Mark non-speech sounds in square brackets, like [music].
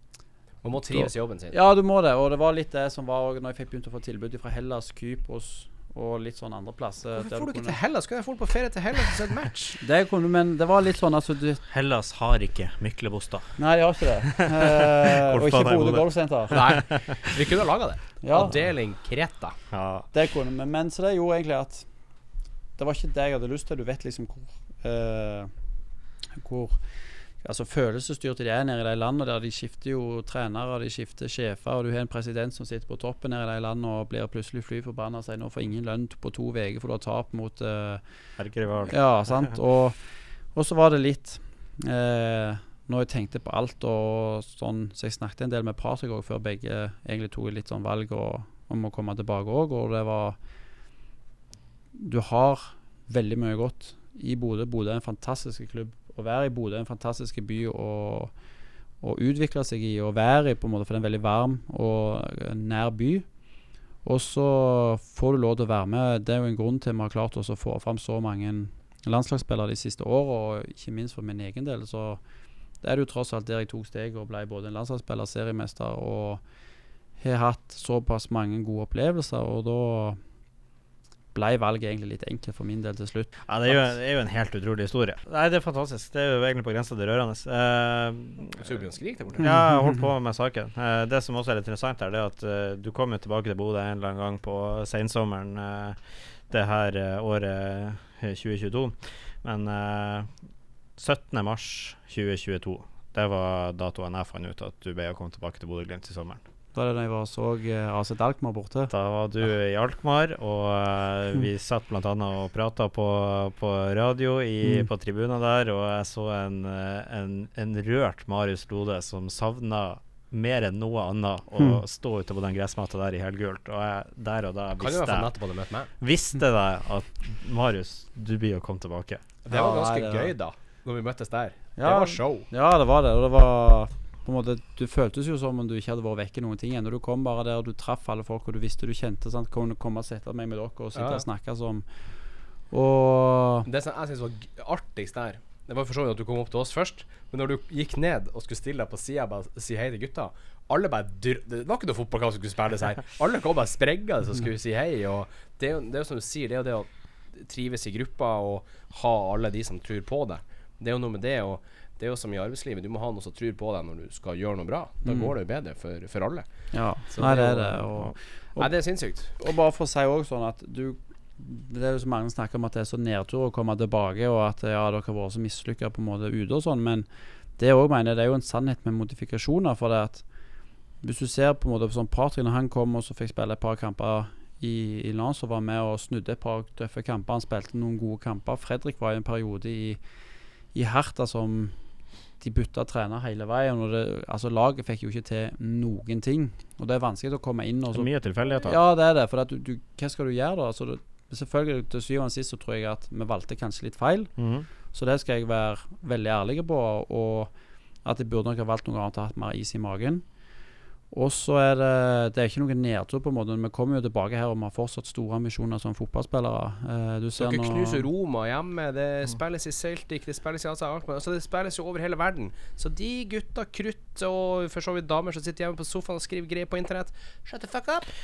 Man må trives i jobben sin. ja, du må det. Og det var litt det som var òg når jeg fikk begynt å få tilbud fra Hellas, Kypros og litt sånn andre plasser. Hvorfor får du ikke kunne- til Hellas? Skal jeg få på ferie til Hellas og se et match? [laughs] Det kunne, men det var litt sånn altså du, Hellas har ikke Myklebostad. Nei, de har ikke det. [laughs] Eh, og ikke Bodø golfsenter. Nei, [laughs] vi kunne ha laga det. Ja, Avdeling Kreta. Ja. det kunne vi. Men så det gjorde egentlig at Det var ikke det jeg hadde lyst til. Du vet liksom hvor eh, Hvor altså følelsesstyrte de er nede i de landene der de skifter jo trenere, de skifter sjefer, og du har en president som sitter på toppen nede i de landene og blir plutselig fly forbanna og sier nå får ingen lønn på to uker for du har tap mot uh. Ja, sant. [laughs] Og, og så var det litt uh, Når jeg tenkte på alt og sånn Så jeg snakket en del med Patrick òg før begge egentlig tok litt sånn valg og, om å komme tilbake òg, og det var Du har veldig mye godt i Bodø. Bodø er en fantastisk klubb. Å være i Bodø er en fantastisk by å, å utvikle seg i. Å være i, på en måte, for det er en veldig varm og nær by. Og så får du lov til å være med. Det er jo en grunn til vi har klart oss å få fram så mange landslagsspillere de siste åra, og ikke minst for min egen del. Så det er jo tross alt der jeg tok steget og ble både en landslagsspiller, seriemester og har hatt såpass mange gode opplevelser. Og da ble valget egentlig litt enkelt for min del til slutt. Ja, det er, jo, det er jo en helt utrolig historie. Nei, Det er fantastisk. Det er jo egentlig på grensa til rørende. Uh, begynner å skrike der borte. ja, jeg holdt på med saken. Uh, det som også er litt interessant, her, det er at uh, du kom jo tilbake til Bodø en eller annen gang på sensommeren uh, det her eh, året eh, 2022. Men eh, 17. mars 2022, det var datoen jeg fant ut at du ble å komme tilbake til Bodø-Glimt i sommeren. Da det da jeg var og så eh, AZ Alkmaar borte. Da var du i Alkmaar, og eh, vi [laughs] satt bl.a. og prata på, på radio i, Mm. på tribunen der, og jeg så en, eh, en, en rørt Marius Lode som savna mer enn noe annet å Mm. stå ute på den gressmatta der i helgult. Og jeg, der og da visste jeg. Visste jeg at Marius, du blir å komme tilbake. Det var ganske gøy, da. Når vi møttes der. Ja. Det var show. Ja, det var det. Og det var på en måte Du føltes jo som om du ikke hadde vært vekke noen ting ennå. Du kom bare der og du traff alle folk, og du visste du kjente. Sant? Kunne komme og sette meg med dere og sitte Ja, og snakke som Og Det som jeg syns var artigst der, det var for så vidt at du kom opp til oss først, men når du gikk ned og skulle stille deg på sida og si hei til gutta alle bare dyr, Det var ikke noe fotballkamp som skulle spilles her. Alle kom bare sprengende og skulle si hei. Og det er jo det er jo som du sier, det er jo det å trives i gruppa og ha alle de som tror på deg. Det er jo noe med det. Og det er jo som i arbeidslivet, du må ha noen som tror på deg når du skal gjøre noe bra. Da Mm. går det jo bedre for, for alle. Ja. Så er det. Og, Og, Nei, det er sinnssykt. og bare for å si òg sånn at du Det er jo så mange snakker om at det er så nedtur å komme tilbake, og at ja, dere har vært så mislykka på en måte ute og sånn, men det òg mener, det er jo en sannhet med modifikasjoner. For det at hvis du ser på en måte sånn Patrick, når han kom og så fikk spille et par kamper i, i Lans og var med og snudde et par tøffe kamper, han spilte noen gode kamper. Fredrik var i en periode i, i Herta som de bytta trener hele veien. Og det, altså Laget fikk jo ikke til noen ting. Og det er vanskelig å komme inn og så Mye tilfeldigheter. ja, det er det. For du, du, hva skal du gjøre da? Altså, det, selvfølgelig Til syvende og sist så tror jeg at vi valgte kanskje litt feil. Mhm. Så det skal jeg være veldig ærlig på. Og at jeg burde nok ha valgt noe annet og hatt mer is i magen. Og så er det Det er ikke noe nedtur, på en måte. Vi kommer jo tilbake her og vi har fortsatt store ambisjoner som fotballspillere. Eh, du ser Dere nå knuser Roma hjemme, det spilles i Celtic, det spilles i Asa Alkmaar. Altså det spilles jo over hele verden. Så de gutta, krutt og for så vidt damer som sitter hjemme på sofaen og skriver greier på internett, shut the fuck up!